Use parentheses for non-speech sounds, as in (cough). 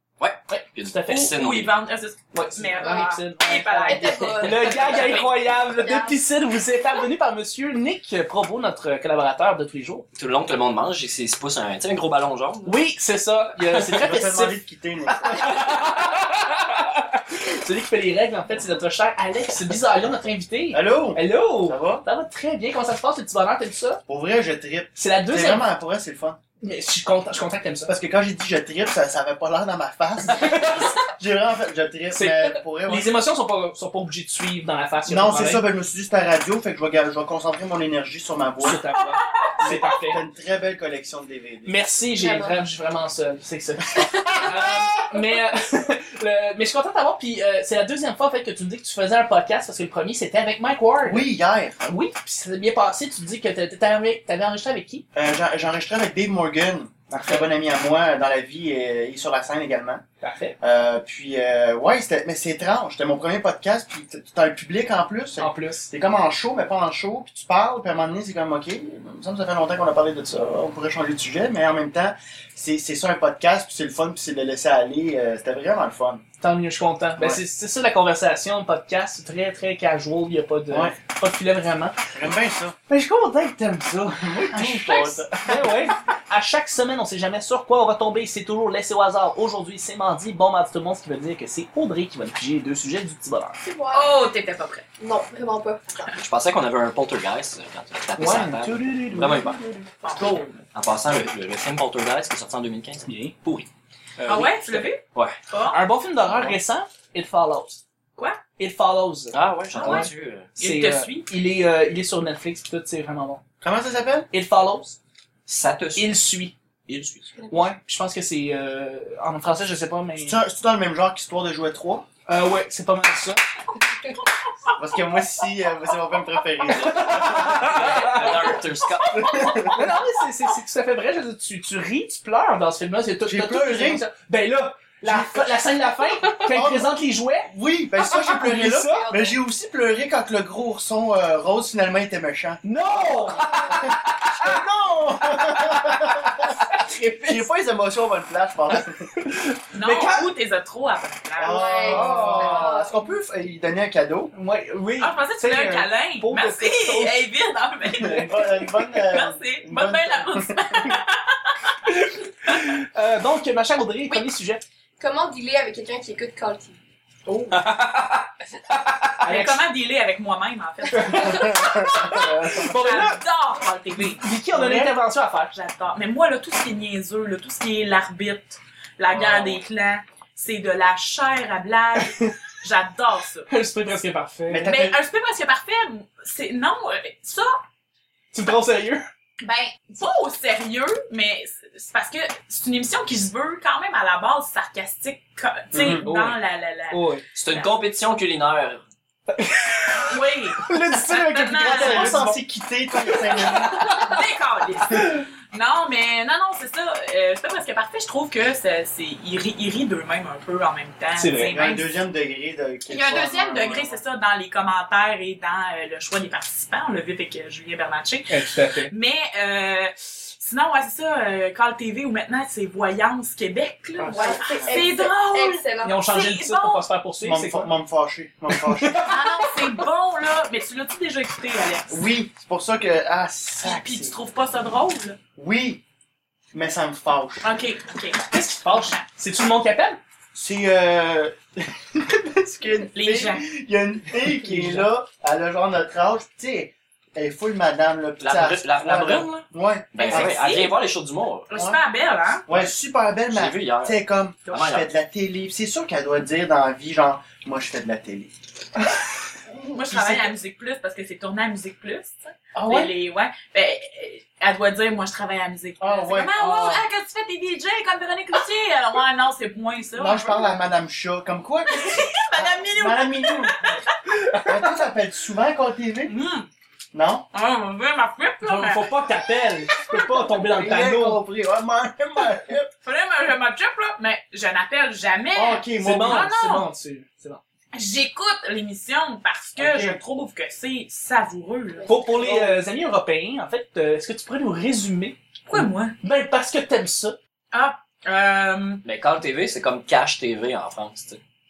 Ouais. Ouais, Puis une piscine. Ou au ils milieu. vendent. euh, c'est- Ouais, Mais Ah, c'est- voilà. ouais, piscine. Et voilà. Elle était bonne. Le gag incroyable Regarde. de piscine vous est parvenu par monsieur Nick Provo, notre collaborateur de tous les jours. Tout le long que le monde mange, il se pousse un, tu sais, un gros ballon jaune. là. Oui, c'est ça. Il y a- C'est (laughs) très J'aurais tellement envie festif. de quitter, mais... Celui qui fait les règles, en fait, c'est notre cher Alex Bizarillon, notre invité. (laughs) Allô? Hello! Ça va? Ça va très bien. Comment ça se passe, le petit bonheur? T'aimes ça? Pour vrai, je trippe. C'est la C'est deuxième. vraiment, pour vrai, c'est le fun. Mais Je suis content, je suis content que t'aimes ça. Parce que quand j'ai dit je trippe, ça, ça avait pas l'air dans ma face. j'ai vraiment fait je trippe, C'est- mais pour vrai, ouais. Les émotions sont pas, sont pas obligées de suivre dans la face. y a pas Non, de c'est ça, problème. ben, je me suis dit c'était radio, fait que je vais, gar- je vais concentrer mon énergie sur ma voix. Sur ta voix. C'est parfait. T'as une très belle collection de DVD. Merci, j'ai Vraiment. vraiment, je suis vraiment seul, c'est ça. Euh, mais, euh, (laughs) le- mais je suis contente d'avoir, puis euh, c'est la deuxième fois en fait que tu me dis que tu faisais un podcast parce que le premier c'était avec Mike Ward. Oui, hier, Ah Oui, puis ça s'est bien passé, tu dis que t'a- t'avais avec- t'avais enregistré avec qui? euh, j'en- j'enregistrais avec Dave Morgan, un très bon ami à moi dans la vie et, et sur la scène également. Parfait. Euh, puis, euh, ouais, c'était- mais c'est étrange. C'était mon premier podcast, puis t- t'as un public en plus. En plus. C'est comme en show, mais pas en show, puis tu parles, puis à un moment donné, c'est comme, OK, il me semble que ça fait longtemps qu'on a parlé de ça, on pourrait changer de sujet, mais en même temps, c'est c'est ça un podcast, puis c'est le fun, puis c'est de le laisser aller, euh, c'était vraiment le fun. Tant mieux, je suis content. Ben, Ouais. c'est c'est ça la conversation, le podcast, c'est très très casual, il n'y a pas de, Ouais. pas de filet vraiment. J'aime bien ça. Mais Ben, je suis content que t'aimes ça. Moi, je suis pas pas Ben ouais. À chaque semaine, on sait jamais sur quoi on va tomber. C'est toujours laissé au hasard. Aujourd'hui, c'est mardi. Bon mardi tout le monde, ce qui veut dire que c'est Audrey qui va nous piger les deux sujets du petit bonheur. Tu vois. Oh, t'étais pas prêt. Non, vraiment pas. Attends. Je pensais qu'on avait un poltergeist euh, quand on tapait sur la table. Vraiment Vraiment hyper. Bon. Cool. En passant, le, le film Poltergeist qui est sorti en 2015, il est Bien. pourri. Euh, Ah oui. ouais, tu l'as vu? Ouais. Oh. Un bon film d'horreur Ouais. récent, It Follows. Quoi? It Follows. Ah ouais, j'ai Ah entendu. euh, C'est, te euh, suit. Il est, euh, il est sur Netflix pis tout, c'est vraiment bon. Comment ça s'appelle? It Follows. Ça te (laughs) suit. Il suit. Il suit. Ouais, je pense que c'est... euh, en français, je sais pas, mais... C'est-tu un- c'est-tu dans le même genre qu'Histoire de jouer 3? Euh, ouais, c'est pas mal ça. Parce que moi, si, euh, c'est mon film préféré. Arthur Scott. non, non, mais c'est- c'est c'est tout à fait vrai. je veux dire, tu, tu ris, tu pleures dans ce film-là. c'est tout- J'ai t'as toutes pleuré. les émotions. Ben là, la, fa- la scène de la fin, (laughs) quand il Oh. présente les jouets, Oui, ben ça, j'ai pleuré oublie là. ça. Mais j'ai aussi pleuré quand le gros ourson euh, rose finalement était méchant. Non! Ah, non! J'ai pas les émotions au bonne place, je pense. Non, Mais quand- ou t'es as trop à bonne place. Ah. Ouais. Ah, Est-ce qu'on peut euh, lui donner un cadeau? Ouais, oui. Ah, je pensais que tu C'est voulais un un câlin. beau Merci. petit Hey, vide, hein, mais- Une bonne- une bonne, euh, Merci. une Bonne bonne- main l'applaudissement. Euh, donc, ma chère Audrey, premier sujet. Comment dealer avec quelqu'un qui écoute Call TV? Ah, Mais Alex. comment dealer avec moi-même, en fait? Bon, ben là, J'adore Paul TV. Vicky, on a une Ouais. intervention à faire. (laughs) J'adore. Mais moi, là, tout ce qui est niaiseux, là, tout ce qui est l'arbitre, la guerre Oh. des clans, c'est de la chair à blague. J'adore ça. Un souper presque parfait. Mais t'as- Mais un super presque parfait, c'est. Non, euh, ça, tu me prends au sérieux? ben, pas au sérieux, mais c'est- c'est parce que c'est une émission qui se veut quand même à la base sarcastique, co- tu sais, Mhm. dans Oui. la. la, la... Oui. C'est une compétition culinaire. (laughs) Oui! Le style avec le plus grand, t'es pas Exactement. censé quitter tous les cinq minutes. Décaliste. Non, mais non, non, c'est ça. Euh, c'est pas parce que parfait. Je trouve que ça- c'est, ils, ri- ils rient d'eux-mêmes un peu en même temps. C'est vrai. tu sais, Il y a un même si- deuxième degré de. Il y a un deuxième degré, c'est ça, dans les commentaires et dans euh, le choix des participants. On l'a vu avec euh, Julien Bernatchez. Eh, tout à fait. Mais euh, sinon, ouais, c'est ça, euh, Call TV ou maintenant, c'est Voyance Québec. Là. Ah, Ouais, c'est C'est ex- drôle! Ils Excellent. ont changé le C'est titre bon. pour pas se faire Je poursuivre. C'est quoi? vais me fâcher. Je vais me fâcher. Ah non, c'est bon, là! Mais tu l'as-tu déjà écouté, Alex? Oui, c'est pour ça que. Ah, Puis, sac. puis tu c'est- trouves pas ça drôle? là? Oui, mais ça me fâche. OK, OK. Qu'est-ce qui se passe? C'est tout le monde qui appelle? C'est. Euh... (laughs) Parce qu'il y a une Les fille- gens. Il y a une fille qui Les est gens. là, elle a genre notre âge, pis tu sais, elle est full madame, là. pis La, ça- bru- la, la ouais, brune, là? Ouais, Ben, Ben, elle, sexy. elle vient voir les shows d'humour. Elle est super belle, hein? ouais, super belle, J'ai mais vu hier. tu sais, comme, Ah, je ouais. fais de la télé. Pis c'est sûr qu'elle doit dire dans la vie, genre, moi, je fais de la télé. Moi, je travaille c'est- à Musique Plus parce que c'est tourné à Musique Plus. tu sais. Ah Les- les- ouais. Ben, euh, elle doit dire, moi, je travaille à Musique Plus. Ah, C'est ouais. comme, ah, wow, Ah. ah, quand tu fais tes DJ comme Véronique Loutier. Alors, ouais, non, c'est moins ça. Non, je parle à Madame Chat. Comme quoi? qu'est-ce que- (laughs) Madame Minou. Madame Minou. Mais toi, t'appelles souvent quand TV? Hum, Non? Ah, mon Dieu, ma flip, là. Faut, mais- faut pas que t'appelles. Tu peux pas tomber dans le Rien panneau. compris. Ouais, ma- ma- Faudrait que je me chip, là. Mais je n'appelle jamais. Ok, C'est moi, bon, Ah, non. c'est bon, tu- c'est bon. J'écoute l'émission parce que Ok. je trouve que c'est savoureux, là. Pour, pour Oh. les euh, amis européens, en fait, euh, est-ce que tu pourrais nous résumer? Pourquoi Mm. moi? Ben, parce que t'aimes ça. Euh, Mais Call TV, c'est comme Cash TV en France, tu sais.